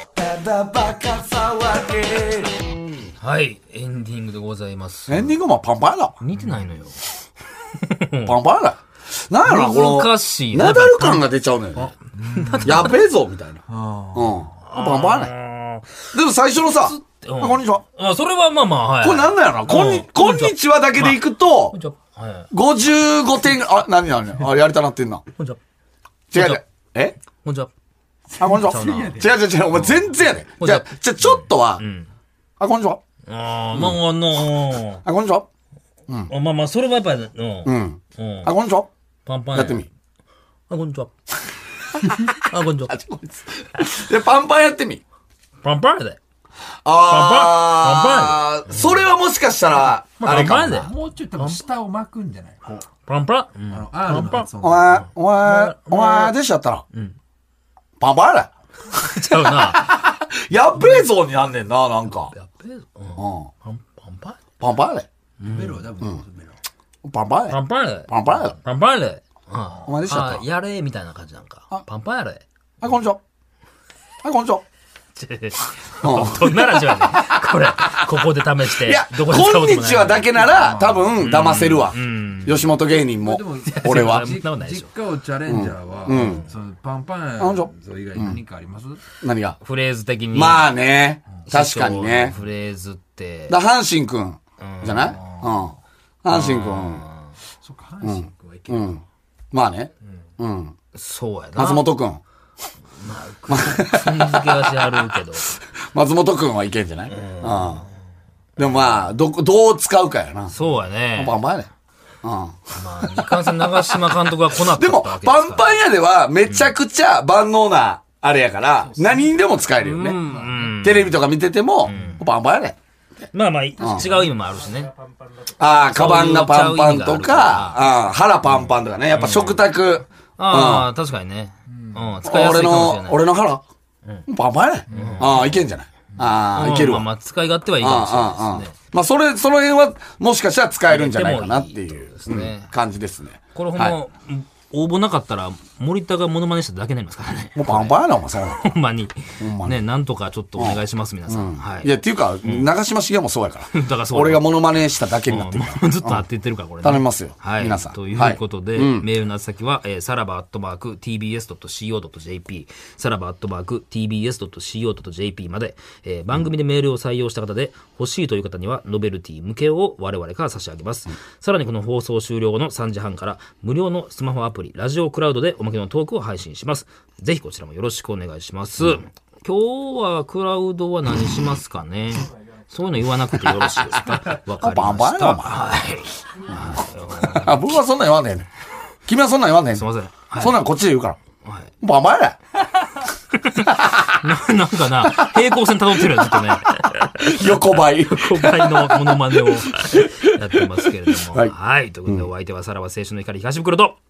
はい、エンディングでございます。エンディングもパンパンやだ似てないのよ。パンパンやだなんやろな、この、難しいなナダル感が出ちゃうのよね。やべえぞ、みたいな。うん。バンバンない。でも最初のさ、あこんにちは。あそれはまあまあ、はい。これなんなんやろな、こんうにん、こんにちはだけでいくことん、にちは。はい。 55点、あ、何何あ、やりたなってんな。こんにちは。違うこんにち違はう。えこんにちは。あ、こんにちちゃは。う違なう違う違う、お前全然やで。うんじゃあ、じゃあちょっとはう、ん。あ、こんにちは。ああ、まあ、あのあ、こんにちは。ー、まあまあ、それはやっぱり、う。うんん。うんあ、こんにちは。パンパン。やってみ。。 あ、こんにちは。 あ、こんにちは。で、パンパンやってみ。パンパンやで。あー。それはもしかしたら、まああれかも頑張れな。もうちょっと下を巻くんじゃないこうパンパン。うんあの R の発お音前、お前、お前、でしちゃったら。パンパンやな。ちゃう な。やっべえぞになんねんな、なんか。やっべえぞ。うんうん。パンパンパン。パンパンやベロだぶベロで。パンパンパやで。ンパンやで。パンパンやで。パンパンやで。お前でしちゃったあやれみたいな感じなんかあ。パンパンやで。あ、こんにちは。あ、こんにちは。どんなラジオやねん。これ、ここで試して。いや、どここで使うこともんないにちはだけなら、多分、騙せるわん。吉本芸人もでも、俺は。そんなことないでし実ょ家をチャレンジャーは、んそのパンパンあそうそれ以外に何かあります、何がフレーズ的に。あ、まあね。確かにね。フレーズって。だ、阪神くん。じゃないうん。阪神くん。そっか、阪神君はいける。うん。まあね。うん。そうやな。松本くん。くんづけはしはるけど。松本くんはいけんじゃないうん。でもまあ、どこ、どう使うかやな。そうや ね。パンパンやで。うん。まあ、いかんせん長嶋監督は来なかったわけですでも、から。パンパン屋ではめちゃくちゃ万能な、あれやから、何にでも使えるよね。うんテレビとか見てても、パンパンやね。まあまあ、違う意味もあるしね。ああ、カバンがパそういンパンとうちゃう意味がか、うん腹パンパンとかね。やっぱ食卓。ああ、確かにね。うん、使いやす俺いかもしれなのい。、俺の腹パンパンやね。ああ、いけんじゃないあうんあ、いけるまわ。あまああ、使い勝手はいいあ、かもしれああないですね。、まあ、それ、その辺は、もしかしたら使えるんじゃないかなっでてもいいいってことうですねうん感じですね。これほんはいま、応募なかったら、森田がモノマネしただけになりますからね。 もうパンパンやな、お前それは。ほんまに。ね、なんとかちょっとお願いします、皆さん。はいい。や、っていうか、長嶋茂雄もそうやから。だからそうだ俺がモノマネしただけになってるから。もうずっと合って言ってるから、これね。頼みますよはい。皆さんということで、はいうんメールの宛先は、えーさらばアットマーク tbs.co.jp、さらばアットマーク tbs.co.jp まで、えー番組でメールを採用した方で、欲しいという方には、ノベルティ向けを我々から差し上げます。さらにこの放送終了後の3時半から、無料のスマホアプリ、ラジオクラウドでおまけのトークを配信します。ぜひこちらもよろしくお願いします。今日はクラウドは何しますか ねそういうの言わなくてよろしいですかわかりバまンバンしやな、た。お前。はい。 あ僕はそんなん言わんねえねん。君はそんなん言わんねえねん。すいませんはいそんなんこっちで言うから。はバンバンやな なんかな、平行線辿ってるよずっ とね。で。横 ばい。公開のモノマネをやってますけれども。ははいい。ということで、お相手はさらば青春の光東袋と、